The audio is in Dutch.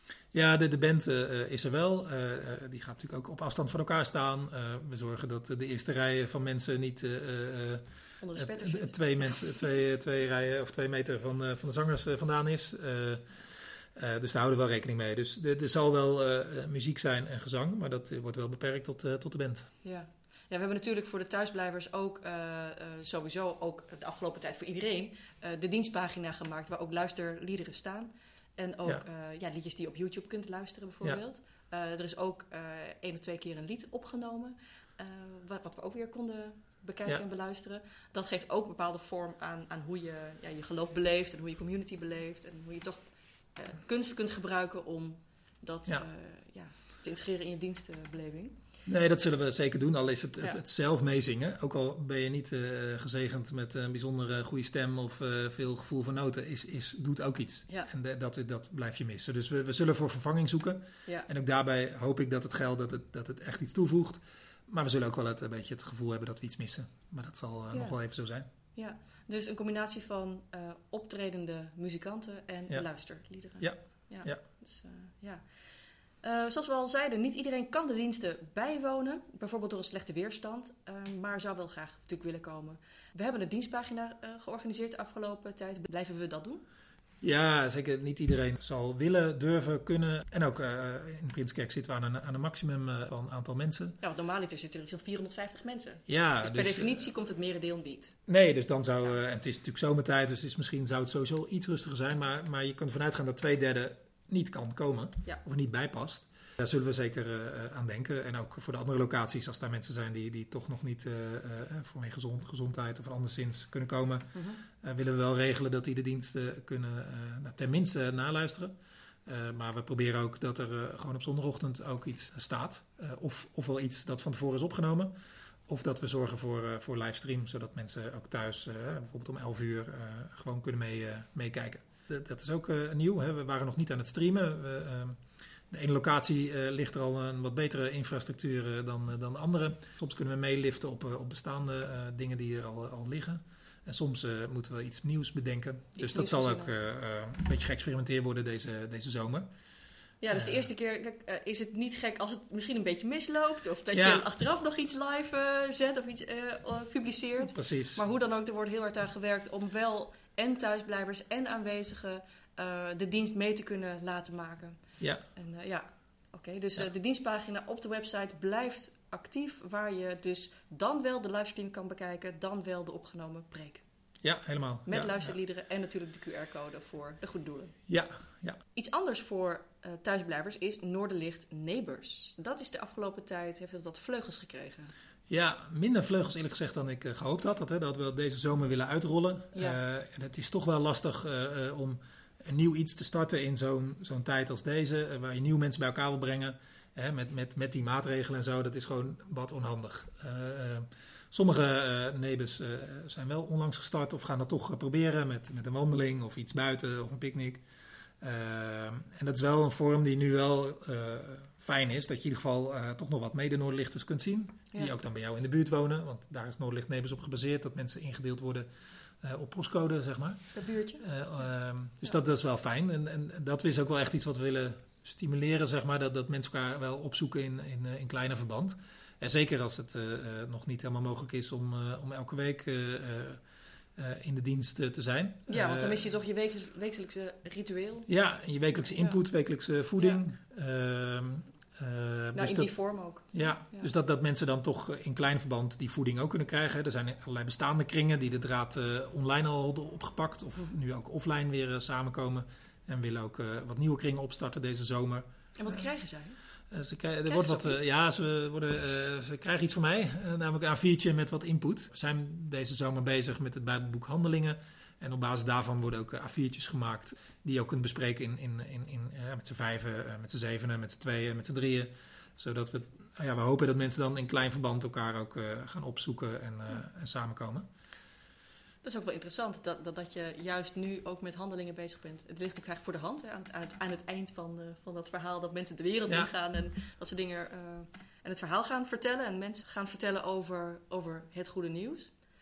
Ja, de, de band uh, is er wel. Uh, die gaat natuurlijk ook op afstand van elkaar staan. we zorgen dat de eerste rijen van mensen niet Onder de twee, mensen, twee, twee rijen of twee meter van, van de zangers vandaan is. Dus daar houden we wel rekening mee. Dus er, zal wel muziek zijn en gezang, maar dat wordt wel beperkt tot, tot de band. Ja. Ja, we hebben natuurlijk voor de thuisblijvers ook sowieso ook de afgelopen tijd voor iedereen de dienstpagina gemaakt waar ook luisterliederen staan. En ook ja. Ja. liedjes die je op YouTube kunt luisteren bijvoorbeeld. Ja. Er is ook één of twee keer een lied opgenomen. Wat, wat, we ook weer konden bekijken en beluisteren. Dat geeft ook een bepaalde vorm aan, aan hoe je ja, je geloof beleeft. En hoe je community beleeft. En hoe je toch kunst kunt gebruiken om dat ja. te integreren in je dienstbeleving. Nee, dat zullen we zeker doen. Al is het, het, zelf meezingen. Ook al ben je niet uh, gezegend met een bijzondere goede stem of uh, veel gevoel voor noten, is, is, doet ook iets. Ja. En de, dat, dat blijf je missen. Dus we, we zullen voor vervanging zoeken. Ja. En ook daarbij hoop ik dat het geld dat het, dat het echt iets toevoegt. Maar we zullen ook wel het, een beetje het gevoel hebben dat we iets missen. Maar dat zal uh, nog wel even zo zijn. Ja, dus een combinatie van optredende muzikanten en luisterliederen. Ja. Ja. ja. Dus, ja. Uh, zoals we al zeiden, niet iedereen kan de diensten bijwonen, bijvoorbeeld door een slechte weerstand, maar zou wel graag natuurlijk willen komen. We hebben een dienstpagina georganiseerd de afgelopen tijd. Blijven we dat doen? Ja, zeker. Niet iedereen zal willen, durven, kunnen. En ook in Prinskerk zitten we aan een, aan een maximum van aantal mensen. Ja, want normaliter zitten er zo'n 450 mensen. Ja, dus per dus, definitie komt het merendeel niet. Nee, dus dan zou, en het is natuurlijk zomertijd, dus is misschien zou het sowieso iets rustiger zijn. Maar, maar je kunt ervan uitgaan dat twee derde niet kan komen ja. of niet bijpast. Daar zullen we zeker uh, aan denken. En ook voor de andere locaties, als daar mensen zijn die, die toch nog niet uh, uh, vanwege gezond, gezondheid of anderszins kunnen komen, -hmm. willen we wel regelen dat die de diensten kunnen nou, tenminste naluisteren. maar we proberen ook dat er gewoon op zondagochtend ook iets staat. of, of wel iets dat van tevoren is opgenomen. Of dat we zorgen voor, voor livestream, zodat mensen ook thuis bijvoorbeeld om 11 uur gewoon kunnen mee, meekijken dat is ook nieuw. Hè. We waren nog niet aan het streamen. We, uh, de ene locatie uh, ligt er al een wat betere infrastructuur dan, dan de andere. Soms kunnen we meeliften op, op bestaande dingen die er al, al liggen. En soms moeten we iets nieuws bedenken. Iets dus dat zal ook een beetje geëxperimenteerd worden deze, deze zomer. Ja, dus de eerste keer is het niet gek als het misschien een beetje misloopt. Of dat ja. je achteraf nog iets live zet of iets publiceert. Precies. Maar hoe dan ook, er wordt heel hard aan gewerkt om wel en thuisblijvers en aanwezigen de dienst mee te kunnen laten maken. Ja. En, uh, ja, oké. Okay. Dus ja. uh, de dienstpagina op de website blijft actief, waar je dus dan wel de livestream kan bekijken, dan wel de opgenomen preek. Ja, helemaal. Met ja, luisterliederen en natuurlijk de QR-code voor de goede doelen. Ja, ja. Iets anders voor thuisblijvers is Noorderlicht Neighbors. Dat is de afgelopen tijd, heeft het wat vleugels gekregen. Ja, minder vleugels eerlijk gezegd dan ik uh, gehoopt had. Dat, hè, dat we deze zomer willen uitrollen. Ja. Uh, het is toch wel lastig om een nieuw iets te starten in zo'n zo'n tijd als deze. waar je nieuwe mensen bij elkaar wil brengen. met, met, met die maatregelen en zo. Dat is gewoon wat onhandig. sommige nebus zijn wel onlangs gestart of gaan dat toch proberen met, met een wandeling of iets buiten of een picknick. en dat is wel een vorm die nu wel fijn is. Dat je in ieder geval toch nog wat mede-Noordlichters kunt zien. Die ook dan bij jou in de buurt wonen. Want daar is Noordlicht Nebus op gebaseerd. Dat mensen ingedeeld worden uh, op postcode, zeg maar. Per buurtje. Uh, uh, dus ja. dat, dat, is wel fijn. En, en, dat is ook wel echt iets wat we willen stimuleren, zeg maar. Dat, dat mensen elkaar wel opzoeken in, in, in kleine verband. En zeker als het nog niet helemaal mogelijk is om, om elke week in de dienst te zijn. Ja, want dan mis je toch je wekelijkse ritueel. Ja, je wekelijkse input, wekelijkse voeding. Ehm, uh, nou, dus in dat, die vorm ook. Ja, ja, dus dat, dat mensen dan toch in klein verband die voeding ook kunnen krijgen. Er zijn allerlei bestaande kringen die de draad uh, online al hadden opgepakt. Of nu ook offline weer uh, samenkomen. En willen ook wat nieuwe kringen opstarten deze zomer. En wat krijgen zij? ze krijgen, er wordt wat, ja, ze, worden, ze krijgen iets van mij, namelijk een A4'tje met wat input. We zijn deze zomer bezig met het Bijbelboek Handelingen. En op basis daarvan worden ook A4'tjes gemaakt die je ook kunt bespreken in, in, in, in ja, met z'n vijven, met z'n zevenen, met z'n tweeën, met z'n drieën. Zodat we, ja, we hopen dat mensen dan in klein verband elkaar ook uh, gaan opzoeken en, uh, en samenkomen. Dat is ook wel interessant, dat, dat, dat je juist nu ook met handelingen bezig bent. Het ligt ook eigenlijk voor de hand, hè, aan, het, aan, het, aan het eind van, uh, van dat verhaal, dat mensen de wereld Ja. ingaan en dat soort dingen. en het verhaal gaan vertellen en mensen gaan vertellen over, over het goede nieuws.